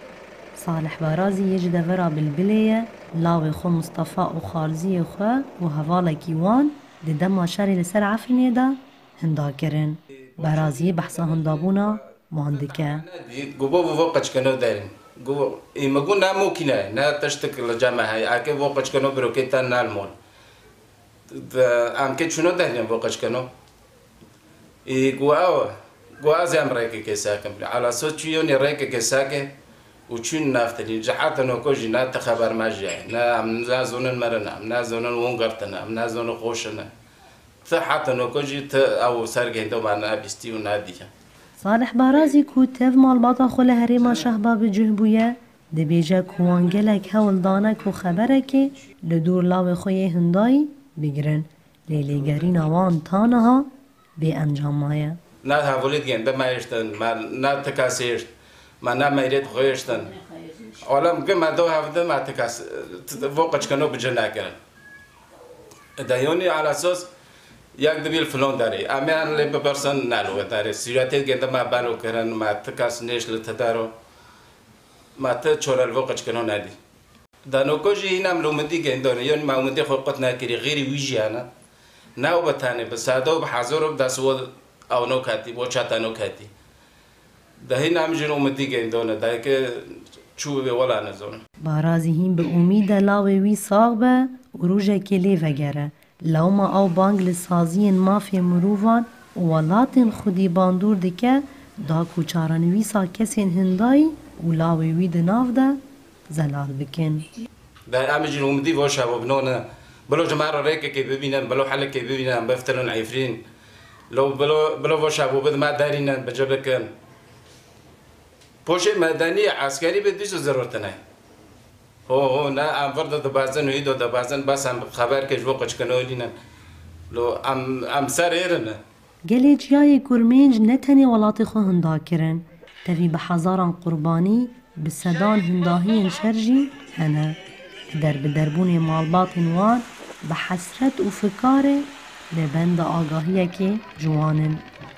صالح بارازی یه جدورا بلبلیه لاوی خو مصطفى و خارزی خو و هوالکی وان ده دما شری لسر عفرینه دا هندا کرن بارازی بحثا هندابونا مهندکه گوبا و گو ایمگو نه ممکنه نه تشتک لجامعه های اگه وقت کنو بروکیتا نالمون ام که چونو داریم وقت کنو ای گو أو گو از ام رایک که ساکم على أساس چیونی رایک که ساکه و چون نفتنی جهات نو کوجی نه تخبر ماجی نه ام نازونن مرنا ام نازونن ونگرتن ام نازونن خوشنه ته حتی نو کوجی ته أو سرگندو معنا بیستی و نادیه صالح بارازی کو تێڤ ماڵباتا خۆ لە جه شەهبا بجێ بیجا کوانگلک هول هەوڵدانەک و خەبەرەکێ لە دوور لاو خوی هەندایی بگرن. لێ لێگەری ناوان تانەها بێ ئەنجامایە نا هەوڵیت گەن بەمایشتن نا تکاسێشت ما نامەیرێت اولم ئەوەم گەمە دو هفته ما تکاس بۆ قچکەنەوە بجە ناگەن دەیۆنی علاسۆس jak de bil filon dari amian le person nalu dari sirate genda ma banu keran ma tkas nesh le tadaro ma ta choral voqach kano nadi dano ko ji inam lo mundi gendon yon ma mundi khoqat na kiri ghairi wiji ana. Naw batane basado bahazor daswo او نو کاتی بو چاته نو کاتی دهی نام جنو متی گندونه دای که چوب به ولا نزون بارازی هیم به امید لاوی وی ساغ به و روژه کلی وگره لوما أو بانگ لسازین مافی مروفان و ولاتین خودی باندور دکه دا کوچارانوی سا کسین هندایی و لاوی وی دناف ده زلال بکن ده همه جن اومدی و شباب نونه بلو جماعة ریکه که ببینن بلو حلقه که ببینن بفترن عفرین لو بلو بلو و شباب ما دارینن بجبکن پوش مدنی عسکری به دیش ضرورت نه هو هو نه ام د بازن وی د بازن بس هم خبر که جو قچ کنولینن لو ام ام سر ایرنه گلی جیای کرمینج نتنی ولاتی خو هندا کرن. تفی به هزاران قربانی به صدان هنداهی شرجی هنه. در به دربون مالبات وان به حسرت و فکار لبند آگاهی که جوانن.